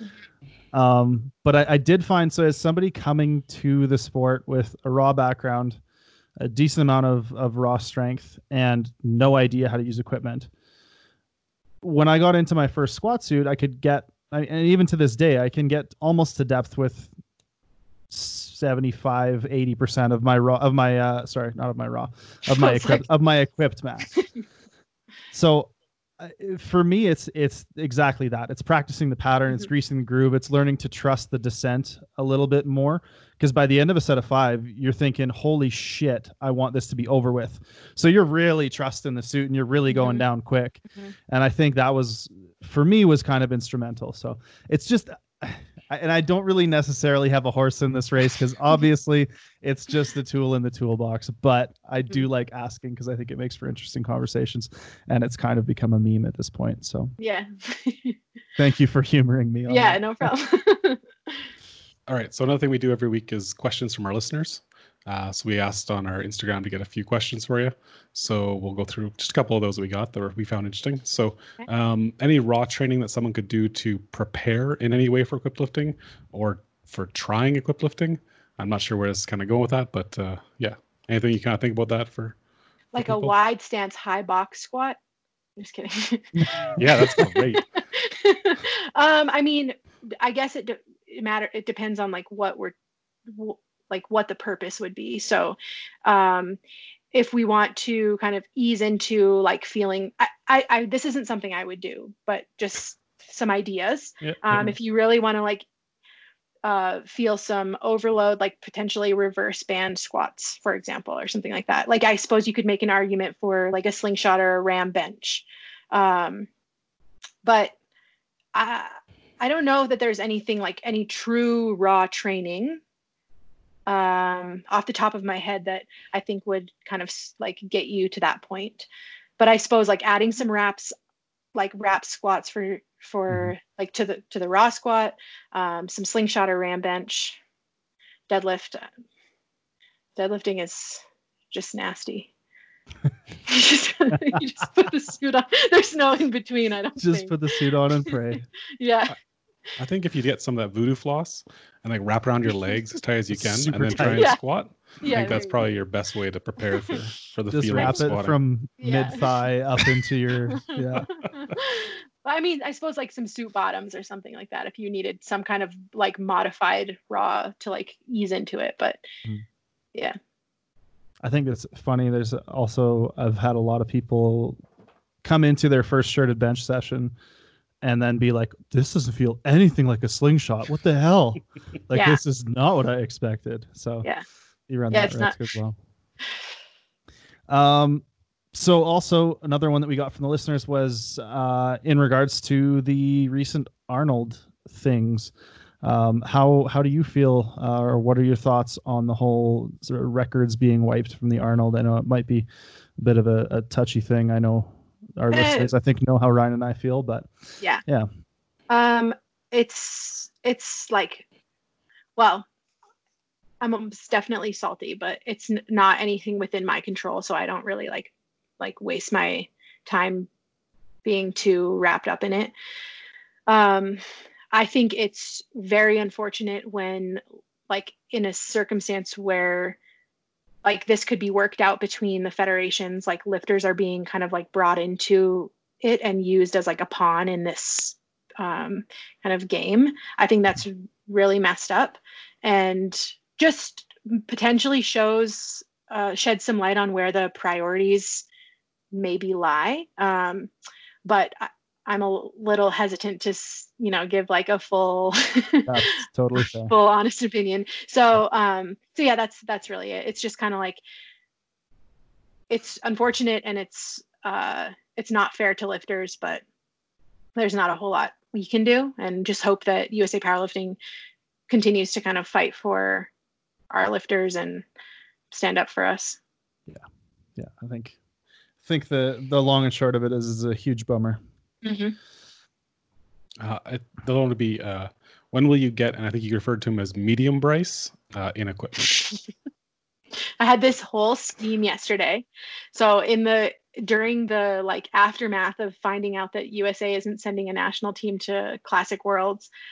Um, but I, I did find so as somebody coming to the sport with a raw background, a decent amount of of raw strength, and no idea how to use equipment. When I got into my first squat suit, I could get, I, and even to this day, I can get almost to depth with 75 80% of my raw of my uh sorry not of my raw of my like- of my equipped mass so uh, for me it's it's exactly that it's practicing the pattern it's Mhm. greasing the groove it's learning to trust the descent a little bit more because by the end of a set of five you're thinking holy shit i want this to be over with so you're really trusting the suit and you're really going Mhm. down quick Mhm. and i think that was for me was kind of instrumental so it's just and i don't really necessarily have a horse in this race because obviously it's just a tool in the toolbox but i do Mm-hmm. like asking because i think it makes for interesting conversations and it's kind of become a meme at this point so yeah. thank you for humoring me on yeah, that. no problem. All right. So another thing we do every week is questions from our listeners. Uh, so we asked on our Instagram to get a few questions for you. So we'll go through just a couple of those that we got that we found interesting. So um, any raw training that someone could do to prepare in any way for equip lifting or for trying equip lifting. I'm not sure where this is kind of going with that, but uh, yeah. Anything you kind of think about that for? like a wide stance high box squat. I'm just kidding. Yeah, that's great. um, I mean, I guess it, de- it matter. It depends on like what we're, like what the purpose would be. So, um, if we want to kind of ease into like feeling, I, I, I this isn't something I would do, but just some ideas. Yeah, Um, if you really want to like uh, feel some overload, like potentially reverse band squats, for example, or something like that. Like I suppose you could make an argument for like a slingshot or a ram bench. Um, but I, I don't know that there's anything like any true raw training um, off the top of my head that I think would kind of like get you to that point. But I suppose like adding some wraps, like wrap squats for for like to the to the raw squat, um, some slingshot or ram bench, deadlift. uh, Deadlifting is just nasty. you, just, you just put the suit on. There's no in between. I don't just think. put the suit on and pray yeah. I think if you get some of that voodoo floss and like wrap around your legs as tight as you can, Super and then try and Yeah. squat, Yeah. I think that's you probably your best way to prepare for for the just feeling wrap of it from Yeah. mid thigh up into your yeah But I mean, I suppose like some suit bottoms or something like that if you needed some kind of like modified raw to like ease into it. But Mhm. yeah. I think it's funny. There's also I've had a lot of people come into their first shirted bench session and then be like, "This doesn't feel anything like a slingshot. What the hell? Like Yeah. this is not what I expected." So Yeah. you run Yeah, that it's not- risk as well. Um, so also another one that we got from the listeners was uh, in regards to the recent Arnold things. Um, how how do you feel, uh, or what are your thoughts on the whole sort of records being wiped from the Arnold? I know it might be a bit of a, a touchy thing. I know our Eh. listeners, I think, know how Ryan and I feel, but Yeah. Yeah. Um, it's it's like, well, I'm definitely salty, but it's n- not anything within my control, so I don't really like like waste my time being too wrapped up in it. Um, I think it's very unfortunate when, like, in a circumstance where like this could be worked out between the federations like lifters are being kind of like brought into it and used as like a pawn in this um, kind of game. I think that's really messed up and just potentially shows uh, shed some light on where the priorities maybe lie. Um, but i'm a little hesitant to you know give like a full that's totally fair. full honest opinion. So um so yeah that's that's really it. It's just kind of like it's unfortunate and it's uh it's not fair to lifters but there's not a whole lot we can do and just hope that usa powerlifting continues to kind of fight for our lifters and stand up for us. Yeah, Yeah, I think I think the the long and short of it is, is a huge bummer. Mm-hmm. Uh, I, they'll only be. Uh, when will you get? And I think you referred to him as medium Bryce uh, in equipment. I had this whole scheme yesterday. So in the during the like aftermath of finding out that USA isn't sending a national team to Classic Worlds,